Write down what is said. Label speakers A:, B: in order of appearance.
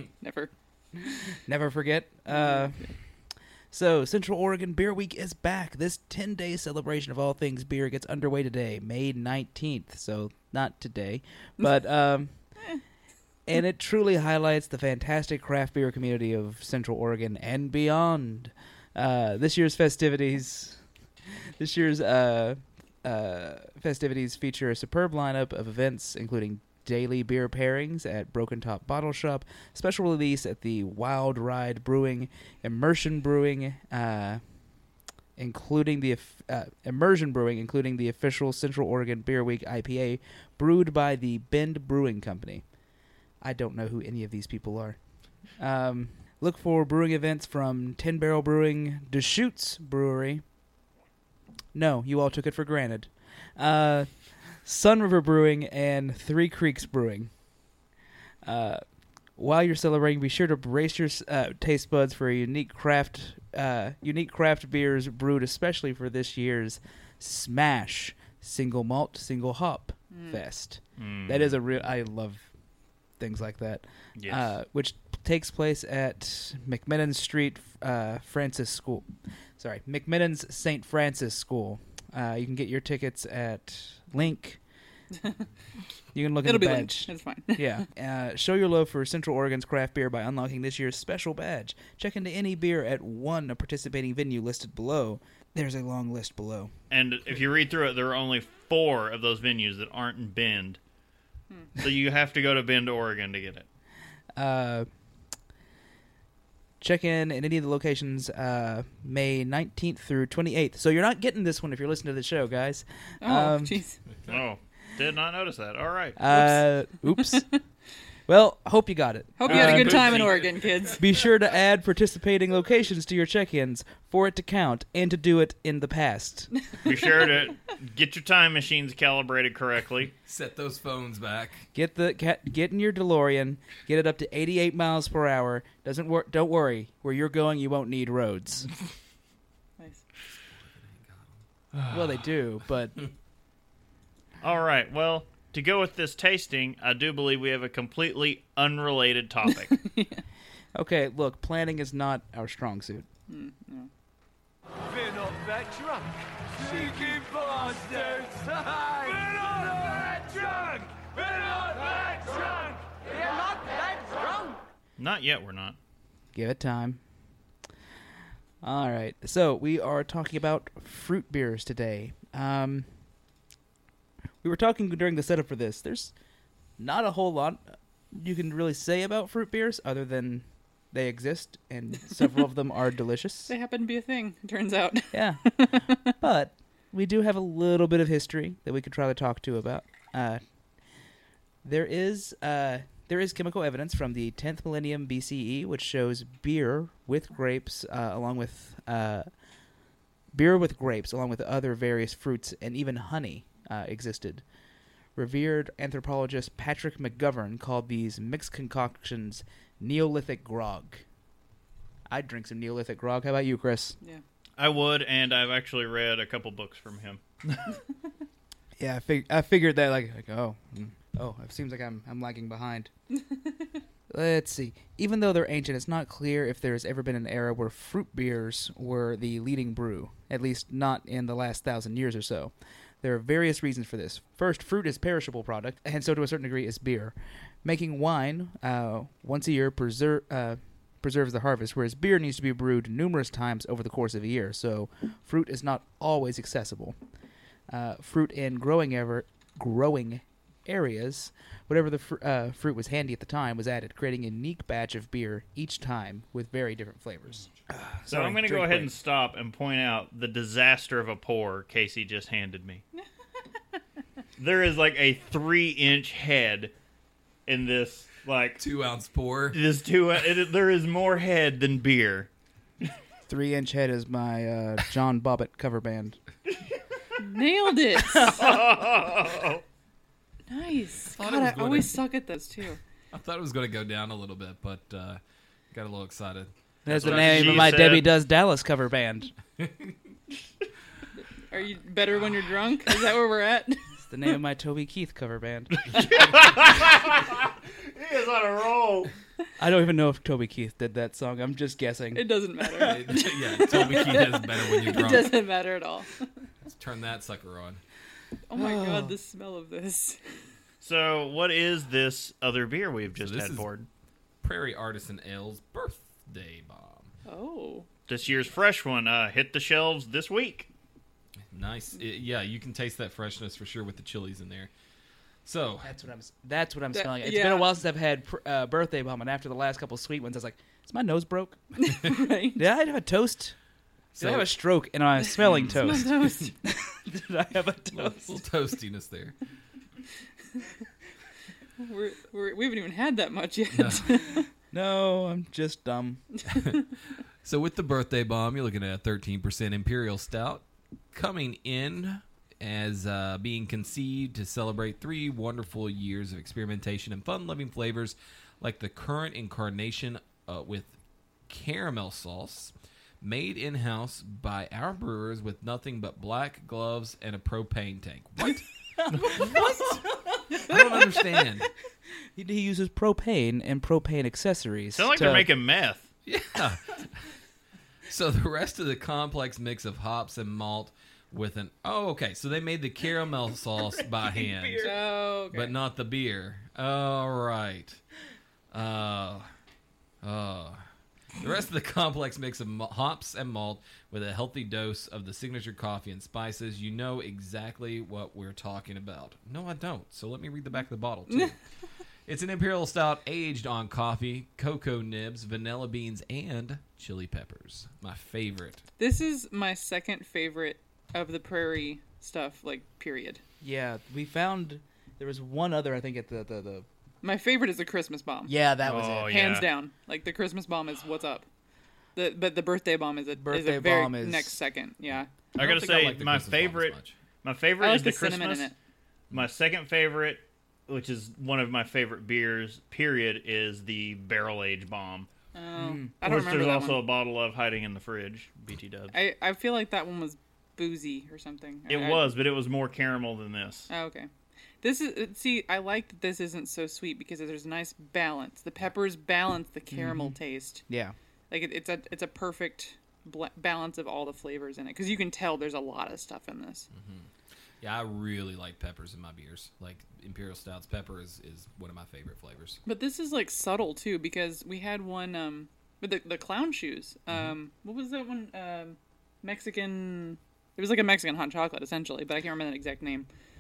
A: never.
B: Never forget. Uh, so, Central Oregon Beer Week is back. This 10 day celebration of all things beer gets underway today, May 19th. So, not today, but. Um, and it truly highlights the fantastic craft beer community of Central Oregon and beyond. Uh, this year's festivities. This year's uh, uh, festivities feature a superb lineup of events, including daily beer pairings at Broken Top Bottle Shop, special release at the Wild Ride Brewing, Immersion Brewing, uh, including the uh, Immersion Brewing, including the official Central Oregon Beer Week IPA, brewed by the Bend Brewing Company. I don't know who any of these people are. Um, look for brewing events from Ten Barrel Brewing, Deschutes Brewery. No, you all took it for granted. Uh, Sunriver Brewing and Three Creeks Brewing. Uh, while you're celebrating, be sure to brace your uh, taste buds for a unique craft, uh, unique craft beers brewed especially for this year's Smash Single Malt Single Hop Fest.
C: Mm.
B: That is a real. I love things like that.
C: Yes.
B: Uh, which takes place at McMinnon's Street uh, Francis School. Sorry, McMinnon's St. Francis School. Uh, you can get your tickets at Link. You can look
A: It'll
B: at the
A: be linked. It's fine.
B: yeah. Uh, show your love for Central Oregon's craft beer by unlocking this year's special badge. Check into any beer at one of participating venue listed below. There's a long list below.
C: And if you read through it, there are only four of those venues that aren't in Bend. So you have to go to Bend, Oregon to get it.
B: Uh, check in at any of the locations uh, May 19th through 28th. So you're not getting this one if you're listening to the show, guys.
A: Oh,
B: Um,
A: jeez.
C: Oh, did not notice that. All right.
B: Uh, oops. well, hope you got it.
A: Hope you had a
B: Uh,
A: good time in Oregon, kids.
B: Be sure to add participating locations to your check-ins for it to count and to do it in the past.
C: Be sure to get your time machines calibrated correctly.
D: Set those phones back.
B: Get the get, get in your DeLorean, get it up to 88 miles per hour. Doesn't work. Don't worry. Where you're going, you won't need roads.
A: Nice.
B: well, they do, but
C: All right. Well, to go with this tasting, I do believe we have a completely unrelated topic.
B: okay. Look, planning is not our strong suit.
E: We're not that drunk. Cheeky bastards! We're not that drunk! We're not that drunk! We're not that drunk!
C: not yet, we're not.
B: Give it time. All right. So we are talking about fruit beers today. Um, we were talking during the setup for this. There's not a whole lot you can really say about fruit beers other than they exist and several of them are delicious.
A: They happen to be a thing, it turns out.
B: Yeah. but we do have a little bit of history that we could try to talk to about. Uh, there is uh, there is chemical evidence from the 10th millennium BCE which shows beer with grapes uh, along with uh, beer with grapes along with other various fruits and even honey uh, existed. Revered anthropologist Patrick McGovern called these mixed concoctions Neolithic grog. I'd drink some Neolithic grog. How about you, Chris?
A: Yeah.
C: I would, and I've actually read a couple books from him.
B: Yeah, I, fig- I figured that like, like oh mm, oh it seems like I'm I'm lagging behind. Let's see. Even though they're ancient, it's not clear if there has ever been an era where fruit beers were the leading brew. At least not in the last thousand years or so. There are various reasons for this. First, fruit is perishable product, and so to a certain degree is beer. Making wine uh, once a year preser- uh, preserves the harvest, whereas beer needs to be brewed numerous times over the course of a year. So, fruit is not always accessible uh, fruit in growing ever growing areas. Whatever the fr- uh, fruit was handy at the time was added, creating a unique batch of beer each time with very different flavors.
C: So I'm going to go ahead and stop and point out the disaster of a pour Casey just handed me. there is like a three inch head in this, like
D: Two ounce pour.
C: this two. It, there is more head than beer.
B: Three Inch Head is my uh, John Bobbitt cover band.
A: Nailed it.
C: Oh,
A: nice.
D: thought
A: God,
D: it
A: I
D: gonna-
A: always suck at those too.
D: I thought it was going to go down a little bit, but uh, got a little excited.
B: That's the name
C: she
B: of my
C: said.
B: Debbie Does Dallas cover band.
A: Are you better when you're drunk? Is that where we're at?
B: It's the name of my Toby Keith cover band.
C: he is on a roll.
B: I don't even know if Toby Keith did that song. I'm just guessing.
A: It doesn't matter.
D: yeah, Toby Keith is better when you're
A: It
D: drunk.
A: doesn't matter at all.
D: Let's turn that sucker on.
A: Oh my god, the smell of this.
C: So, what is this other beer we've just
D: this
C: had
D: is-
C: poured?
D: Prairie Artisan Ale's birthday bomb.
A: Oh.
C: This year's fresh one uh, hit the shelves this week.
D: Nice. It- yeah, you can taste that freshness for sure with the chilies in there. So,
B: That's what I'm. That's what I'm
A: That-
B: smelling. It's
A: yeah.
B: been a while since I've had pr- uh, birthday bomb, and after the last couple sweet ones, I was like, "Is my nose broke? Did I have a toast? Did I have a stroke and I'm smelling toast?
A: Toast.
B: Did I have a
D: little,
B: toast?
D: little toastiness there.
A: We're, we're, we haven't even had that much yet.
D: No.
B: No, I'm just dumb.
D: So with the birthday bomb, you're looking at a 13% imperial stout coming in as uh, being conceived to celebrate three wonderful years of experimentation and fun-loving flavors, like the current incarnation uh, with caramel sauce, made in-house by our brewers with nothing but black gloves and a propane tank. What? I don't understand.
B: He, he uses propane and propane accessories.
C: Sound like
B: to-
C: they're making meth.
D: Yeah. so the rest of the complex mix of hops and malt with an oh okay so they made the caramel sauce by hand
A: Oh, okay.
D: but not the beer all right uh uh the rest of the complex mix of hops and malt with a healthy dose of the signature coffee and spices you know exactly what we're talking about no i don't so let me read the back of the bottle too It's an imperial stout aged on coffee, cocoa nibs, vanilla beans, and chili peppers. My favorite.
A: This is my second favorite of the prairie stuff, like period.
B: Yeah, we found there was one other. I think at the the, the
A: My favorite is the Christmas bomb.
B: yeah that was
C: Oh,
B: it.
C: yeah.
A: hands down. Like the Christmas bomb is what's up. The but the birthday bomb is a is
B: Birthday
A: a very
B: bomb is-
A: next second. Yeah,
C: I
D: don't
C: gotta
D: think I
C: say,
D: like
C: my
D: Christmas bomb
C: favorite, my favorite
A: I like
C: is
A: the,
C: the,
A: cinnamon
C: Christmas.
A: in it.
C: My second favorite, which is one of my favorite beers, period, is the barrel age bomb.
A: Oh,
B: Hmm.
A: I don't
C: which
A: remember
C: there's
A: that
C: also
A: one.
C: a bottle of hiding in the fridge. BT Dubs.
A: I I feel like that one was boozy or something.
C: it
A: I- I-
C: was, but it was more caramel than this.
A: Oh, okay. This is uh, see. I like that this isn't so sweet because there's a nice balance. The peppers balance the caramel
C: Mm-hmm.
A: taste.
B: Yeah,
A: Like it, it's a it's a perfect bl- balance of all the flavors in it because you can tell there's a lot of stuff in this.
D: Yeah, I really like peppers in my beers. Like imperial stouts, pepper is, is one of my favorite flavors.
A: But this is like subtle too because we had one um with the the clown shoes.
C: Mm-hmm.
A: Um, what was that one? Um, Mexican. It was like a Mexican hot chocolate essentially, but I can't remember the exact name.